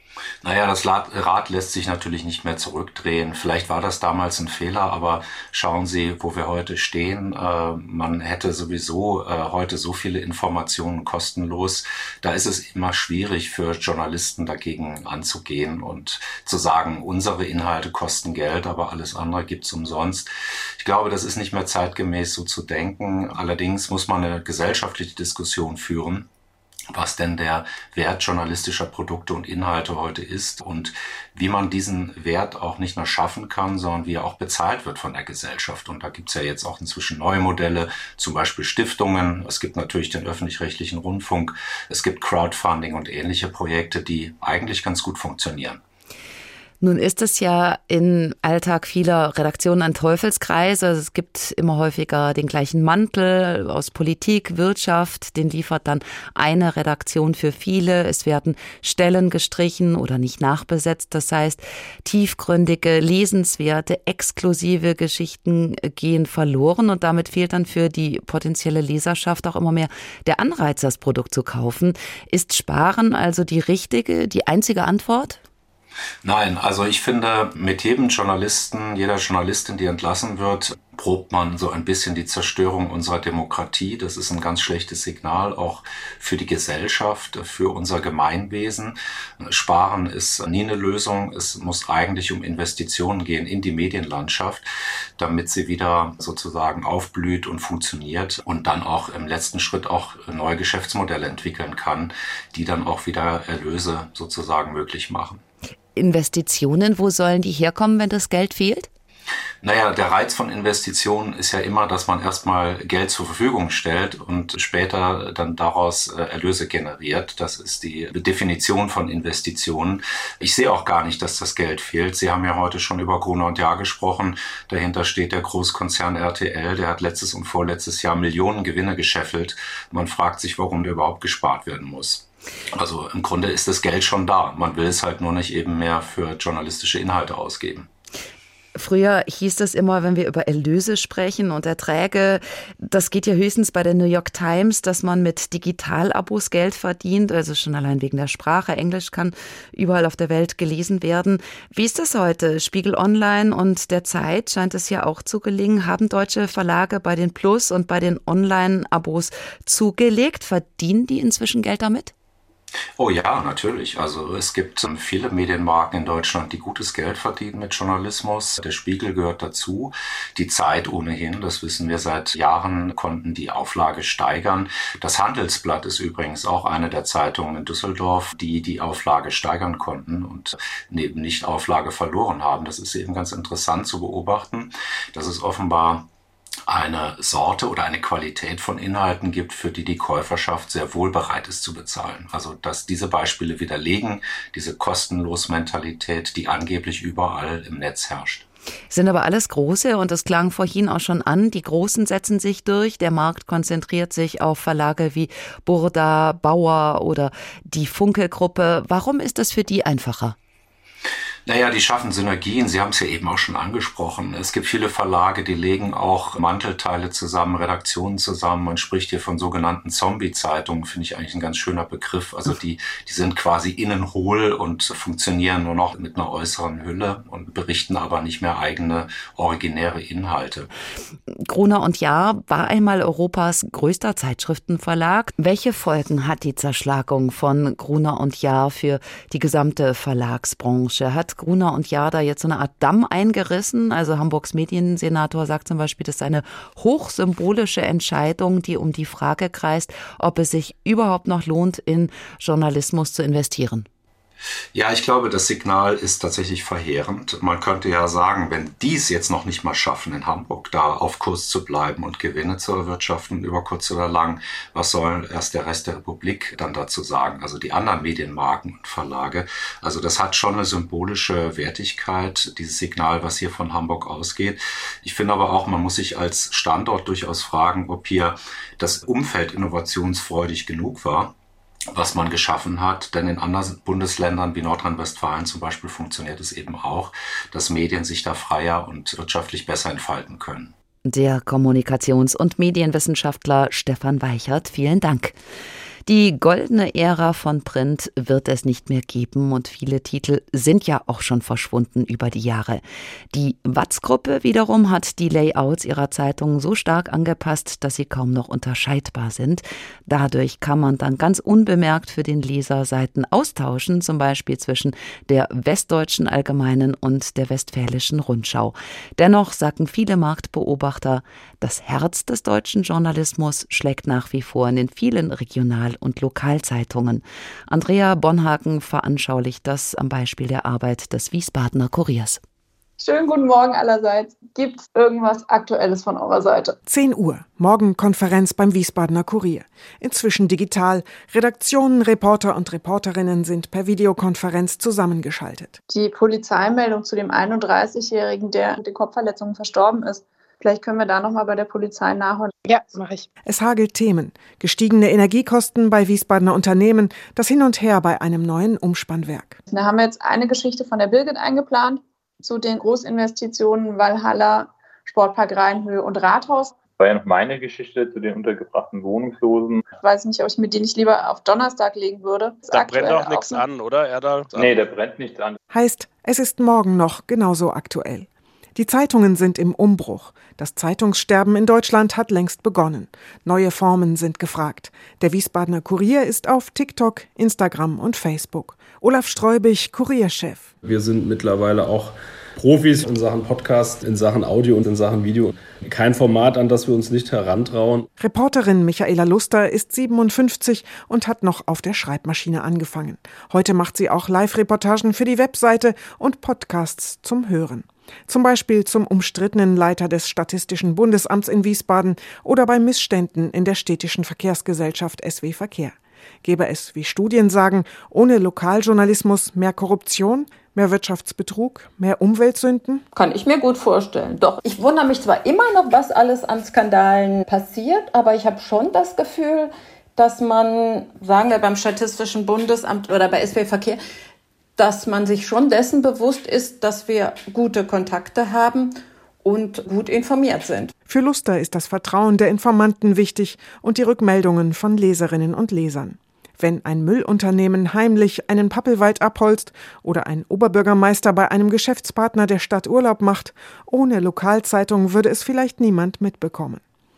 Naja, das Rad lässt sich natürlich nicht mehr zurückdrehen. Vielleicht war das damals ein Fehler, aber schauen Sie, wo wir heute stehen. Äh, man hätte sowieso äh, heute so viele Informationen kostenlos. Da ist es immer schwierig für Journalisten dagegen anzugehen und zu sagen, unsere Inhalte kosten Geld, aber alles andere gibt's umsonst. Ich glaube, das ist nicht mehr zeitgemäß so zu denken. Allerdings muss man eine gesellschaftliche Diskussion führen was denn der Wert journalistischer Produkte und Inhalte heute ist und wie man diesen Wert auch nicht nur schaffen kann, sondern wie er auch bezahlt wird von der Gesellschaft. Und da gibt's ja jetzt auch inzwischen neue Modelle, zum Beispiel Stiftungen. Es gibt natürlich den öffentlich-rechtlichen Rundfunk. Es gibt Crowdfunding und ähnliche Projekte, die eigentlich ganz gut funktionieren. Nun ist es ja im Alltag vieler Redaktionen ein Teufelskreis. Also es gibt immer häufiger den gleichen Mantel aus Politik, Wirtschaft. Den liefert dann eine Redaktion für viele. Es werden Stellen gestrichen oder nicht nachbesetzt. Das heißt, tiefgründige, lesenswerte, exklusive Geschichten gehen verloren und damit fehlt dann für die potenzielle Leserschaft auch immer mehr der Anreiz, das Produkt zu kaufen. Ist Sparen also die richtige, die einzige Antwort? Nein, also ich finde, mit jedem Journalisten, jeder Journalistin, die entlassen wird, probt man so ein bisschen die Zerstörung unserer Demokratie. Das ist ein ganz schlechtes Signal auch für die Gesellschaft, für unser Gemeinwesen. Sparen ist nie eine Lösung. Es muss eigentlich um Investitionen gehen in die Medienlandschaft, damit sie wieder sozusagen aufblüht und funktioniert und dann auch im letzten Schritt auch neue Geschäftsmodelle entwickeln kann, die dann auch wieder Erlöse sozusagen möglich machen. Investitionen, wo sollen die herkommen, wenn das Geld fehlt? Naja, der Reiz von Investitionen ist ja immer, dass man erstmal Geld zur Verfügung stellt und später dann daraus äh, Erlöse generiert. Das ist die Definition von Investitionen. Ich sehe auch gar nicht, dass das Geld fehlt. Sie haben ja heute schon über Gruner und Jahr gesprochen. Dahinter steht der Großkonzern RTL. Der hat letztes und vorletztes Jahr Millionen Gewinne gescheffelt. Man fragt sich, warum der überhaupt gespart werden muss. Also im Grunde ist das Geld schon da. Man will es halt nur nicht eben mehr für journalistische Inhalte ausgeben. Früher hieß es immer, wenn wir über Erlöse sprechen und Erträge, das geht ja höchstens bei der New York Times, dass man mit Digitalabos Geld verdient, also schon allein wegen der Sprache. Englisch kann überall auf der Welt gelesen werden. Wie ist das heute? Spiegel Online und der Zeit scheint es ja auch zu gelingen. Haben deutsche Verlage bei den Plus und bei den Online-Abos zugelegt? Verdienen die inzwischen Geld damit? Oh ja, natürlich. Also es gibt ähm, viele Medienmarken in Deutschland, die gutes Geld verdienen mit Journalismus. Der Spiegel gehört dazu. Die Zeit ohnehin, das wissen wir seit Jahren, konnten die Auflage steigern. Das Handelsblatt ist übrigens auch eine der Zeitungen in Düsseldorf, die die Auflage steigern konnten und neben nicht Auflage verloren haben. Das ist eben ganz interessant zu beobachten. Das ist offenbar eine Sorte oder eine Qualität von Inhalten gibt, für die die Käuferschaft sehr wohl bereit ist zu bezahlen. Also dass diese Beispiele widerlegen, diese kostenlos Mentalität, die angeblich überall im Netz herrscht. Sind aber alles große und das klang vorhin auch schon an. Die Großen setzen sich durch. Der Markt konzentriert sich auf Verlage wie Burda, Bauer oder die Funke-Gruppe. Warum ist das für die einfacher? Naja, die schaffen Synergien. Sie haben es ja eben auch schon angesprochen. Es gibt viele Verlage, die legen auch Mantelteile zusammen, Redaktionen zusammen. Man spricht hier von sogenannten Zombie-Zeitungen, finde ich eigentlich ein ganz schöner Begriff. Also die, die sind quasi innen hohl und funktionieren nur noch mit einer äußeren Hülle und berichten aber nicht mehr eigene originäre Inhalte. Gruner und Jahr war einmal Europas größter Zeitschriftenverlag. Welche Folgen hat die Zerschlagung von Gruner und Jahr für die gesamte Verlagsbranche? Hat Gruner und Jada jetzt so eine Art Damm eingerissen. Also Hamburgs Mediensenator sagt zum Beispiel, das ist eine hochsymbolische Entscheidung, die um die Frage kreist, ob es sich überhaupt noch lohnt, in Journalismus zu investieren. Ja, ich glaube, das Signal ist tatsächlich verheerend. Man könnte ja sagen, wenn die es jetzt noch nicht mal schaffen, in Hamburg da auf Kurs zu bleiben und Gewinne zu erwirtschaften über kurz oder lang, was soll erst der Rest der Republik dann dazu sagen? Also die anderen Medienmarken und Verlage. Also das hat schon eine symbolische Wertigkeit, dieses Signal, was hier von Hamburg ausgeht. Ich finde aber auch, man muss sich als Standort durchaus fragen, ob hier das Umfeld innovationsfreudig genug war was man geschaffen hat. Denn in anderen Bundesländern wie Nordrhein-Westfalen zum Beispiel funktioniert es eben auch, dass Medien sich da freier und wirtschaftlich besser entfalten können. Der Kommunikations- und Medienwissenschaftler Stefan Weichert, vielen Dank. Die goldene Ära von Print wird es nicht mehr geben und viele Titel sind ja auch schon verschwunden über die Jahre. Die Watz-Gruppe wiederum hat die Layouts ihrer Zeitungen so stark angepasst, dass sie kaum noch unterscheidbar sind. Dadurch kann man dann ganz unbemerkt für den Leser Seiten austauschen, zum Beispiel zwischen der Westdeutschen Allgemeinen und der Westfälischen Rundschau. Dennoch sagen viele Marktbeobachter, das Herz des deutschen Journalismus schlägt nach wie vor in den vielen Regional- und Lokalzeitungen. Andrea Bonhagen veranschaulicht das am Beispiel der Arbeit des Wiesbadener Kuriers. Schönen guten Morgen allerseits. Gibt es irgendwas Aktuelles von eurer Seite? 10 Uhr. Morgen Konferenz beim Wiesbadener Kurier. Inzwischen digital. Redaktionen, Reporter und Reporterinnen sind per Videokonferenz zusammengeschaltet. Die Polizeimeldung zu dem 31-Jährigen, der mit den Kopfverletzungen verstorben ist. Vielleicht können wir da nochmal bei der Polizei nachholen. Ja, mache ich. Es hagelt Themen. Gestiegene Energiekosten bei Wiesbadener Unternehmen, das Hin und Her bei einem neuen Umspannwerk. Da haben wir jetzt eine Geschichte von der Birgit eingeplant zu den Großinvestitionen Walhalla, Sportpark Rheinhöhe und Rathaus. War ja noch meine Geschichte zu den untergebrachten Wohnungslosen. Ich weiß nicht, ob ich mir die nicht lieber auf Donnerstag legen würde. Da brennt doch nichts an, oder? Erdal? Nee, da brennt nichts an. Heißt, es ist morgen noch genauso aktuell. Die Zeitungen sind im Umbruch. Das Zeitungssterben in Deutschland hat längst begonnen. Neue Formen sind gefragt. Der Wiesbadener Kurier ist auf TikTok, Instagram und Facebook. Olaf Streubig, Kurierchef. Wir sind mittlerweile auch Profis in Sachen Podcast, in Sachen Audio und in Sachen Video. Kein Format, an das wir uns nicht herantrauen. Reporterin Michaela Luster ist 57 und hat noch auf der Schreibmaschine angefangen. Heute macht sie auch Live-Reportagen für die Webseite und Podcasts zum Hören. Zum Beispiel zum umstrittenen Leiter des Statistischen Bundesamts in Wiesbaden oder bei Missständen in der städtischen Verkehrsgesellschaft SW Verkehr. Gäbe es, wie Studien sagen, ohne Lokaljournalismus mehr Korruption, mehr Wirtschaftsbetrug, mehr Umweltsünden? Kann ich mir gut vorstellen. Doch, ich wundere mich zwar immer noch, was alles an Skandalen passiert, aber ich habe schon das Gefühl, dass man, sagen wir beim Statistischen Bundesamt oder bei SW Verkehr, dass man sich schon dessen bewusst ist, dass wir gute Kontakte haben und gut informiert sind. Für Luster ist das Vertrauen der Informanten wichtig und die Rückmeldungen von Leserinnen und Lesern. Wenn ein Müllunternehmen heimlich einen Pappelwald abholzt oder ein Oberbürgermeister bei einem Geschäftspartner der Stadt Urlaub macht, ohne Lokalzeitung würde es vielleicht niemand mitbekommen.